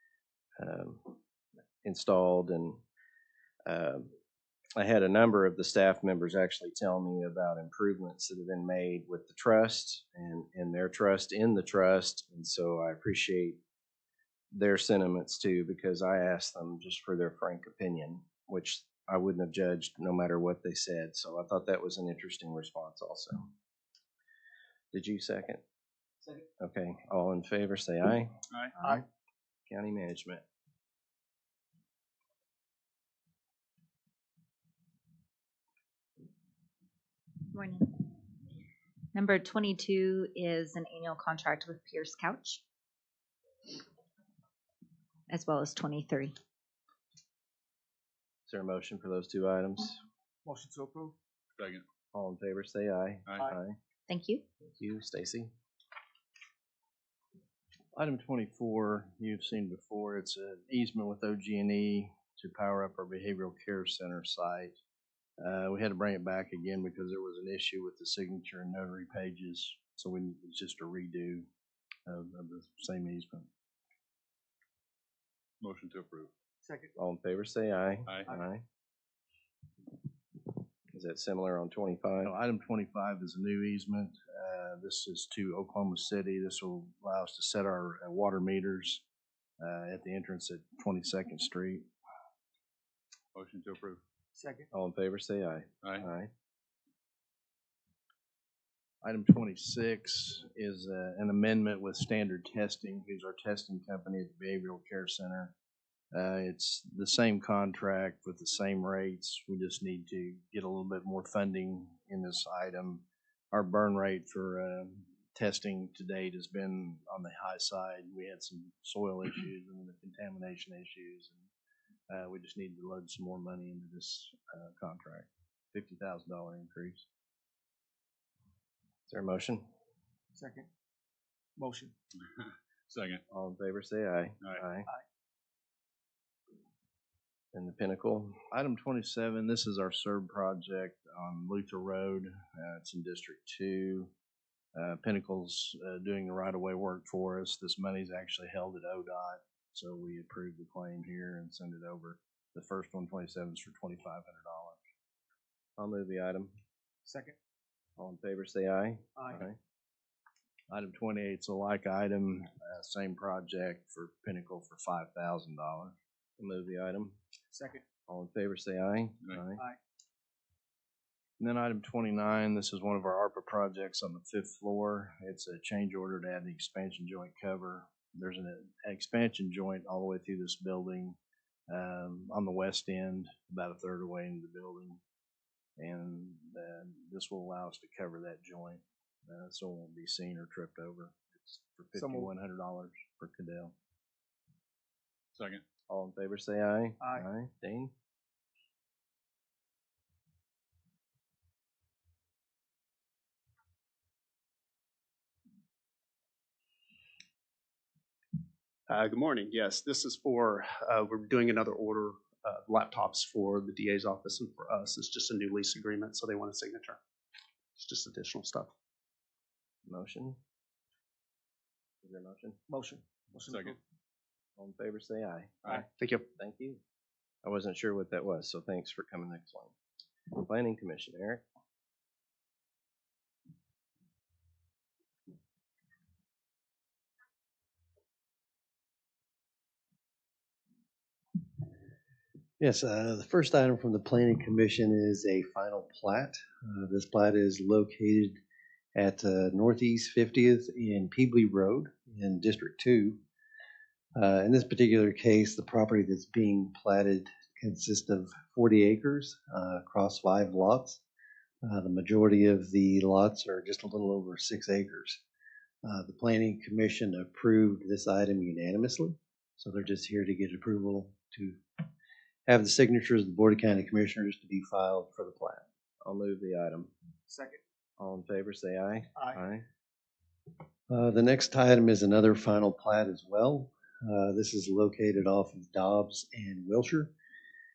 um, installed and um, I had a number of the staff members actually tell me about improvements that have been made with the trust and, and their trust in the trust. And so I appreciate their sentiments too, because I asked them just for their frank opinion, which I wouldn't have judged no matter what they said. So I thought that was an interesting response also. Did you second? Second. Okay, all in favor, say aye. Aye. County management. Morning. Number twenty-two is an annual contract with Pierce Couch. As well as twenty-three. Is there a motion for those two items? Motion to approve. Second. All in favor, say aye. Aye. Aye. Thank you. Thank you, Stacy. Item twenty-four, you've seen before, it's an easement with OG&E E to power up our behavioral care center site. Uh, we had to bring it back again because there was an issue with the signature and notary pages, so we, it's just a redo of, of the same easement. Motion to approve. Second. All in favor, say aye. Aye. Aye. Is that similar on twenty-five? Now, Item twenty-five is a new easement. Uh, This is to Oklahoma City. This will allow us to set our uh, water meters uh, at the entrance at Twenty-second Street. Motion to approve. Second. All in favor, say aye. Aye. Aye. Item twenty-six is uh, an amendment with Standard Testing, who's our testing company at the Behavioral Care Center. Uh, It's the same contract with the same rates. We just need to get a little bit more funding in this item. Our burn rate for um, testing to date has been on the high side. We had some soil issues and the contamination issues. and uh, We just need to load some more money into this uh, contract, fifty thousand dollar increase. Is there a motion? Second. Motion. Second. All in favor, say aye. Aye. And the Pinnacle, Item twenty-seven, this is our SERB project on Luther Road. Uh, it's in District Two. Uh, Pinnacle's, uh, doing the right-of-way work for us. This money's actually held at ODOT, so we approve the claim here and send it over. The first one, twenty-seven, is for twenty-five hundred dollars. I'll move the item. Second. All in favor, say aye. Aye. Item twenty-eight is a like item, uh, same project for Pinnacle for five thousand dollars. I'll Move the item. Second. All in favor, say aye. Aye. And then item twenty-nine, this is one of our ARPA projects on the fifth floor. It's a change order to add the expansion joint cover. There's an expansion joint all the way through this building, um, on the west end, about a third of the way into the building. And, uh, this will allow us to cover that joint, uh, so it won't be seen or tripped over. It's for So moved. fifty-one hundred dollars per Cadell. Second. All in favor, say aye. Aye. Aye. Dane? Uh, Good morning. Yes, this is for, uh, we're doing another order of uh, laptops for the DA's office and for us. It's just a new lease agreement, so they want a signature. It's just additional stuff. Motion? Is there a motion? Motion. Motion Second. to approve. All in favor, say aye. Aye. Thank you. Thank you. I wasn't sure what that was, so thanks for coming next one. Planning Commission, Eric? Yes, uh, the first item from the planning commission is a final plat. Uh, This plat is located at uh, Northeast Fiftieth and Peebly Road in District Two. Uh, In this particular case, the property that's being platted consists of forty acres uh, across five lots. Uh, The majority of the lots are just a little over six acres. Uh, The planning commission approved this item unanimously, so they're just here to get approval to have the signatures of the Board of County Commissioners to be filed for the plat. I'll move the item. Second. All in favor, say aye. Aye. Uh, The next item is another final plat as well. Uh, This is located off of Dobbs and Wilshire.